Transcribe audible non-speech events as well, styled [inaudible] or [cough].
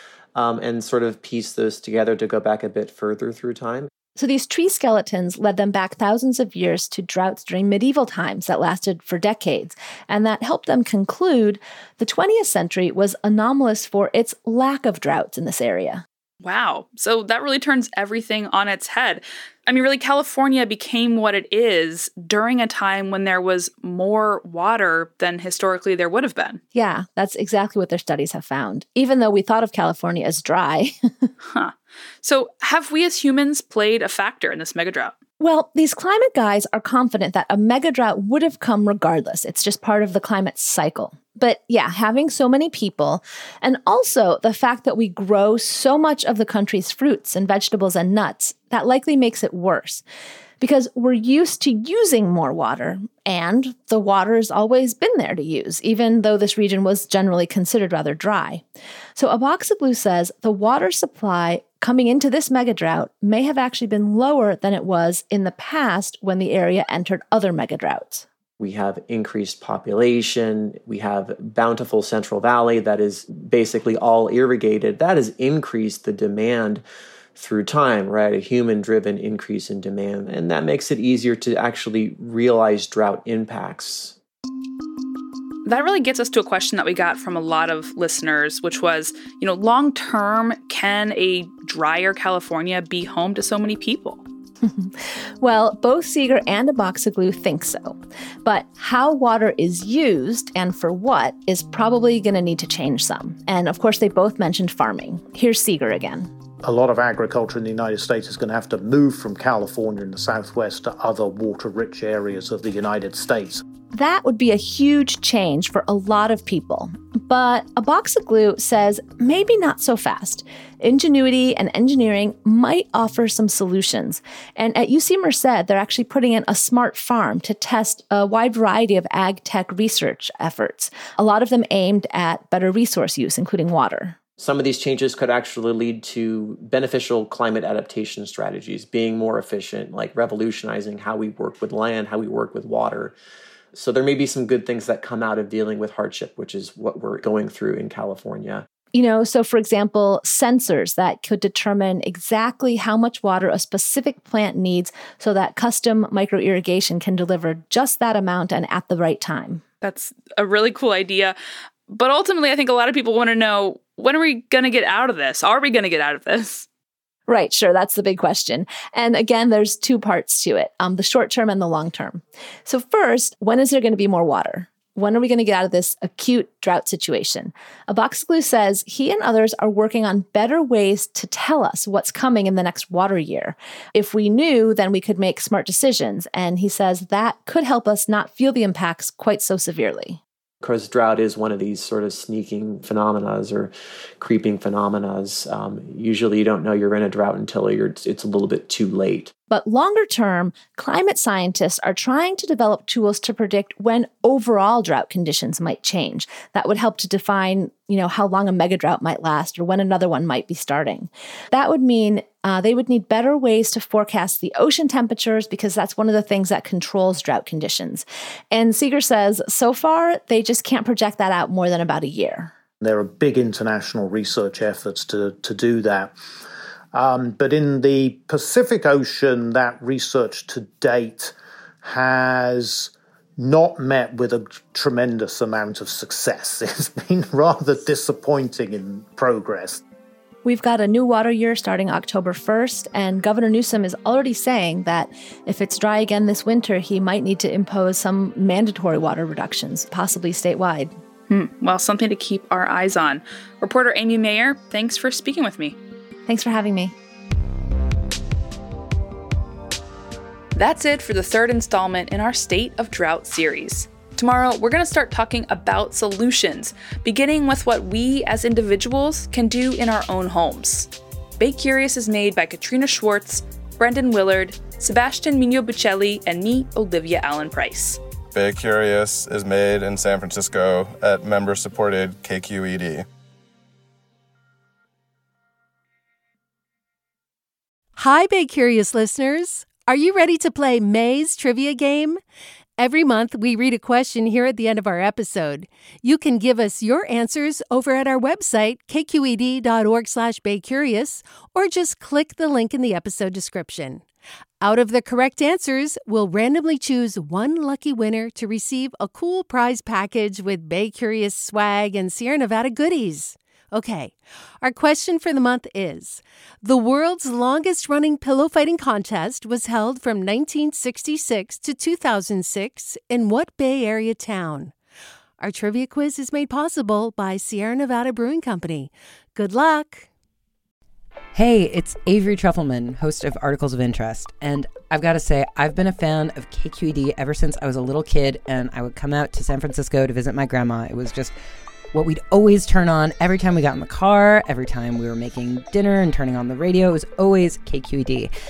um, and sort of piece those together to go back a bit further through time. So these tree skeletons led them back thousands of years to droughts during medieval times that lasted for decades, and that helped them conclude the 20th century was anomalous for its lack of droughts in this area. Wow. So that really turns everything on its head. I mean, really, California became what it is during a time when there was more water than historically there would have been. Yeah, that's exactly what their studies have found, even though we thought of California as dry. [laughs] huh. So, have we as humans played a factor in this megadrought? Well, these climate guys are confident that a mega drought would have come regardless. It's just part of the climate cycle. But yeah, having so many people, and also the fact that we grow so much of the country's fruits and vegetables and nuts, that likely makes it worse. Because we're used to using more water, and the water has always been there to use, even though this region was generally considered rather dry. So Abatzoglou says the water supply coming into this megadrought may have actually been lower than it was in the past when the area entered other megadroughts. We have increased population. We have bountiful Central Valley that is basically all irrigated. That has increased the demand through time, right? A human driven increase in demand. And that makes it easier to actually realize drought impacts. That really gets us to a question that we got from a lot of listeners, which was, you know, long term, can a drier California be home to so many people? [laughs] well, both Seager and Abatzoglou think so. But how water is used and for what is probably going to need to change some. And of course, they both mentioned farming. Here's Seager again a lot of agriculture in the United States is going to have to move from California in the southwest to other water rich areas of the United States. That would be a huge change for a lot of people. But Abatzoglou says maybe not so fast. Ingenuity and engineering might offer some solutions. And at UC Merced, they're actually putting in a smart farm to test a wide variety of ag tech research efforts, a lot of them aimed at better resource use, including water. Some of these changes could actually lead to beneficial climate adaptation strategies, being more efficient, like revolutionizing how we work with land, how we work with water. So there may be some good things that come out of dealing with hardship, which is what we're going through in California. You know, so for example, sensors that could determine exactly how much water a specific plant needs so that custom micro irrigation can deliver just that amount and at the right time. That's a really cool idea. But ultimately, I think a lot of people want to know when are we going to get out of this? Are we going to get out of this? Right, sure. That's the big question. And again, there's two parts to it um, the short term and the long term. So, first, when is there going to be more water? When are we going to get out of this acute drought situation? Abatzoglou says he and others are working on better ways to tell us what's coming in the next water year. If we knew, then we could make smart decisions. And he says that could help us not feel the impacts quite so severely because drought is one of these sort of sneaking phenomena or creeping phenomena. Um, usually, you don't know you're in a drought until it's a little bit too late. But longer term, climate scientists are trying to develop tools to predict when overall drought conditions might change. That would help to define, you know, how long a mega drought might last or when another one might be starting. That would mean uh, they would need better ways to forecast the ocean temperatures because that's one of the things that controls drought conditions. And Seager says so far, they just can't project that out more than about a year. There are big international research efforts to, to do that. Um, but in the Pacific Ocean, that research to date has not met with a tremendous amount of success. [laughs] It's been rather disappointing in progress. We've got a new water year starting October 1st, and Governor Newsom is already saying that if it's dry again this winter, he might need to impose some mandatory water reductions, possibly statewide. Hmm. Well, something to keep our eyes on. Reporter Amy Mayer, thanks for speaking with me. Thanks for having me. That's it for the third installment in our State of Drought series. Tomorrow, we're going to start talking about solutions, beginning with what we as individuals can do in our own homes. Bay Curious is made by Katrina Schwartz, Brendan Willard, Sebastian Miño Bucheli, and me, Olivia Allen Price. Bay Curious is made in San Francisco at member supported KQED. Hi, Bay Curious listeners. Are you ready to play May's trivia game? Every month, we read a question here at the end of our episode. You can give us your answers over at our website, kqed.org slash baycurious, or just click the link in the episode description. Out of the correct answers, we'll randomly choose one lucky winner to receive a cool prize package with Bay Curious swag and Sierra Nevada goodies. Okay, our question for the month is The world's longest running pillow fighting contest was held from 1966 to 2006 in what Bay Area town? Our trivia quiz is made possible by Sierra Nevada Brewing Company. Good luck! Hey, it's Avery Trufelman, host of Articles of Interest. And I've got to say, I've been a fan of KQED ever since I was a little kid and I would come out to San Francisco to visit my grandma. It was just what we'd always turn on every time we got in the car, every time we were making dinner and turning on the radio. It was always KQED.